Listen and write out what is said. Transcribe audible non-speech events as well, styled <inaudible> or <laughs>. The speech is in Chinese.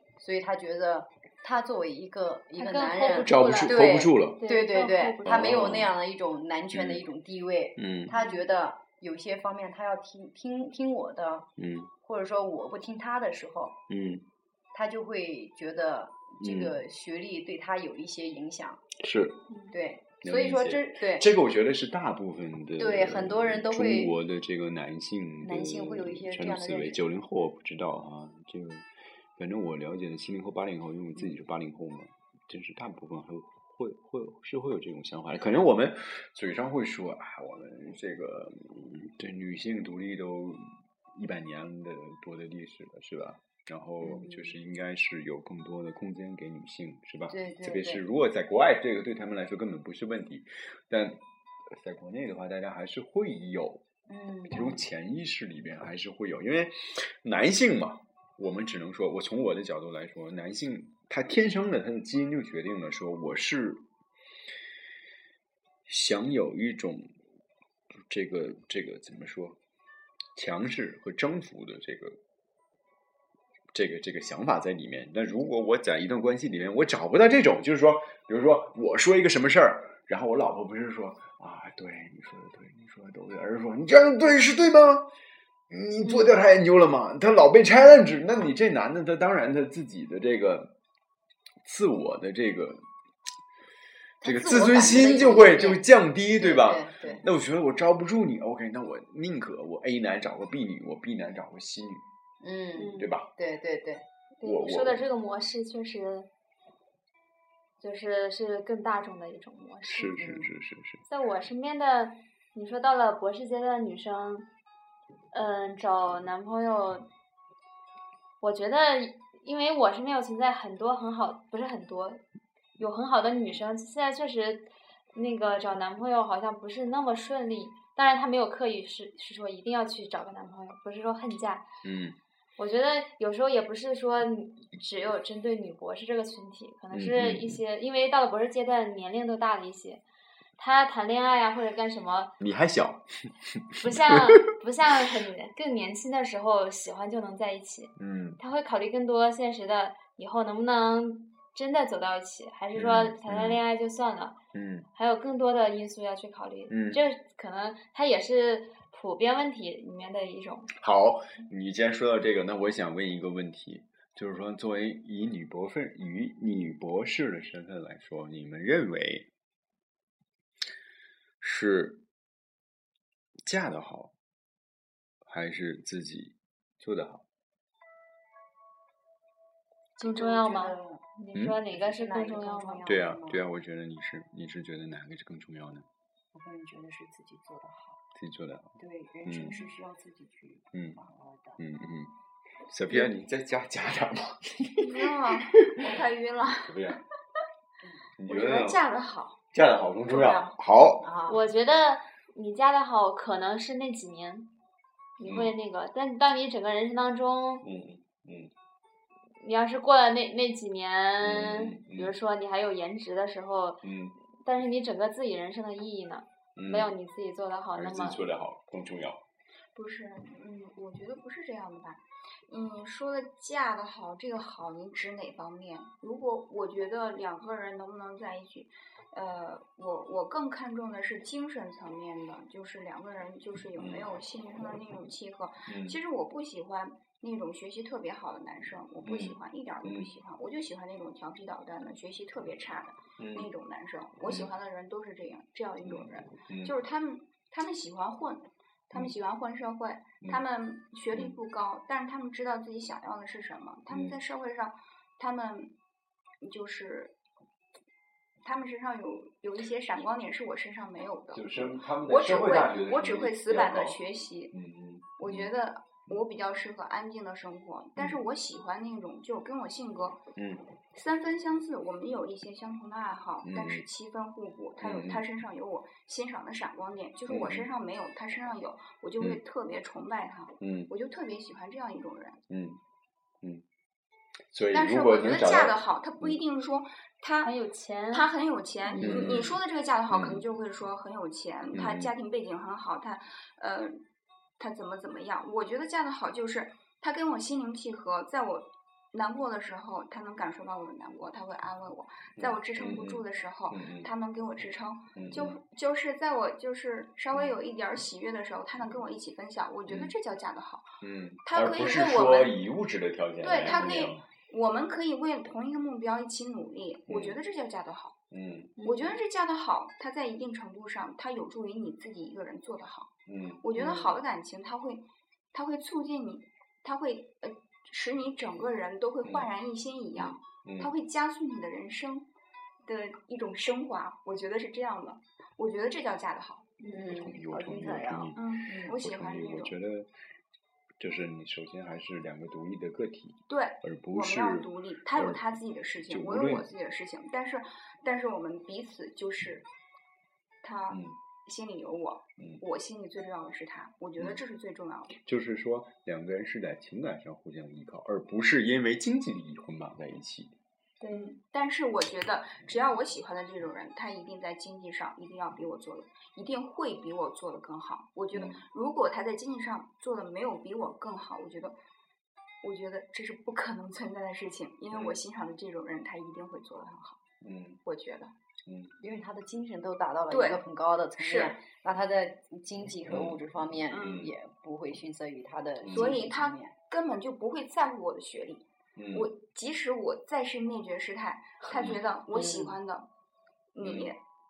所以他觉得他作为一个一他个更男 hold 人，招不住出， hold 对不住了，对对更 hold 对不，他没有哦那样的一种男权的嗯一种地位，嗯他觉得有些方面他要听听听我的，嗯或者说我不听他的时候，嗯，他就会觉得这嗯个学历对他有一些影响，是，对，能所以理说解这对这个我觉得是大部分的对很多人都会中国的这个男性男性会有一些这传样统的思认维。识九零后我不知道啊，这个反正我了解的七零后、八零后，因为我自己是八零后嘛，真是大部分还会会是会有这种想法的。可能我们嘴上会说啊，我们这个嗯对女性独立都一百年的多的历史了，是吧？然后嗯就是应该是有更多的空间给女性，是吧？对对特别对是如果在国外，这个对他们来说根本不是问题，但在国内的话，大家还是会有嗯这种潜意识里边还是会有，因为男性嘛，我们只能说，我从我的角度来说，男性他天生的他的基因就决定了说我是享有一种这个这个怎么说强势和征服的这个这个这个想法在里面。那如果我在一段关系里面，我找不到这种，就是说，比如说我说一个什么事儿，然后我老婆不是说啊，对，你说的对，你说的都对，而是说你这样对是对吗？你做调查研究了吗？他老被 challenge，那你这男的他当然他自己的这个自我的这个他这个自自我尊感觉的心一就个会层就面降低，对吧？？对对那我觉得我招不住你，OK，那我宁可我 A 男找个 B 女，我 B 男找个 C 女，嗯，对吧？对对对，对我你我说的这个模式确实，就是是更大众的一种模式。是是嗯是是是，在我身边的，你说到了博士阶段的女生，嗯，找男朋友，我觉得，因为我身边有存在很多很好，不是很多，有很好的女生，现在确实那个找男朋友好像不是那么顺利。当然，她没有刻意是是说一定要去找个男朋友，不是说恨嫁，嗯我觉得有时候也不是说你只有针对女博士这个群体，可能是嗯嗯一嗯些，因为到了博士阶段年龄都大了一些，他谈恋爱啊或者干什么，你还小，不 <laughs> 像不像很更年轻的时候喜欢就能在一起，嗯他会考虑更多现实的以后能不能真的走到一起，还是说嗯谈了嗯恋爱就算了。嗯还有更多的因素要去考虑，嗯这可能它也是普遍问题里面的一种。好，你既然说到这个，那我想问一个问题，就是说，作为以女博士、以女博士的身份来说，你们认为是嫁的好，还是自己做的好？更这重我要觉吗得？你嗯说哪个是哪更一个重更要重吗？要对啊，对啊。啊，我觉得你是你是觉得哪个是更重要呢？我个人觉得是自己做的好，自己做的好，对，人生嗯是需要自己去嗯把握的。嗯嗯。小皮亚，你再加加点儿吧， <laughs> 没有啊，我快晕了。小皮亚，你我觉觉得得呢嫁得好嫁的好更重重要要？好，啊，我觉得你嫁的好，可能是那几年你会那个，但当你整个人生当中，嗯嗯你要是过了那那几年，嗯嗯比如说你还有颜值的时候，嗯但是你整个自己人生的意义呢，嗯，没有你自己做的好，还那是自么己做的好更重要。不是，嗯，我觉得不是这样的吧。嗯，说的嫁得好，这个好你指哪方面？如果我觉得两个人能不能在一起，呃，我我更看重的是精神层面的，就是两个人就是有没有心灵上的那种契合。嗯其实我不喜欢那种学习特别好的男生，我不喜嗯欢，一点儿都不嗯喜欢。我就喜欢那种调皮捣蛋的，学习特别差的那嗯种男生。我喜嗯欢的人都是这样这样一种人。嗯就是他们他们喜欢混，他们嗯喜欢混社会，他嗯们学历嗯不高，但是他们知道自己想要的是什么，他们在嗯社会上，他们就是。他们身上有有一些闪光点是我身上没有的，嗯就是他们我的只社会会价值，我只会死板的学习。习，嗯嗯，我觉得我比较适合安静的生活，但是我喜欢那种就是跟我性格嗯三分相似，我们有一些相同的爱好，但是嗯七分互补。他有嗯他身上有我欣赏的闪光点，就是我身嗯上没有，他身上有，我就会嗯特别崇拜他，嗯我就特别喜欢这样一种人。嗯嗯，所以但是如我果觉得能找嫁得到，好，他不一定说他很有钱他很有钱。你嗯你嗯说的这个嫁得好，可嗯能就会说很有钱，他嗯家庭背景很好，他呃他怎么怎么样？我觉得嫁得好就是他跟我心灵契合，在我难过的时候，他能感受到我的难过，他会安慰我；在我支撑不嗯嗯住的时候，嗯他能给我支撑。嗯就嗯就是在我就是稍微嗯有一点儿喜悦的时候，他能跟我一起分享，我觉得嗯这叫嫁得好。嗯，他而可以不是为我说们以物质的条件对来他衡可以量，我们可以为同一个目标一起努力，我觉嗯得这叫嫁得好。嗯我觉得这嫁得好，它在一定程度上，它有助于你自己一个人做得好。嗯我觉得嗯好的感情，它会，它会促进你，它会呃，使你整个人都会焕嗯然一新一样，嗯它会加速你的人生的一种升华。我觉得是这样的，我觉得这叫嫁得好。嗯同意，我好同精意，我彩呀、同意。嗯，我我喜欢同这意，我种。觉得就是你首先还是两个独立的个体，对，而我不们是要独立，他有而他自己的事就情，无我有我论自己的事情，但是但是我们彼此就是，他嗯心里有我，嗯，我心里最重要的是他，我觉得嗯这是最重要的。就是说两个人是在情感上互相依靠，而不是因为经济利益捆绑在一起。对，但是我觉得只要我喜欢的这种人，他一定在经济上一定要比我做的，一定会比我做的更好。我觉得嗯如果他在经济上做的没有比我更好，我觉得。我觉得这是不可能存在的事情，因为我嗯欣赏的这种人，他一定会做得很好。嗯我觉得，因为他的精神都达到了对一个很高的层是面，那他在经济和嗯物质方面嗯也不会逊色于他的精所以神他方面根本就不会在乎我的学历。嗯，我即使我再是内卷师太，他觉得我喜嗯欢的你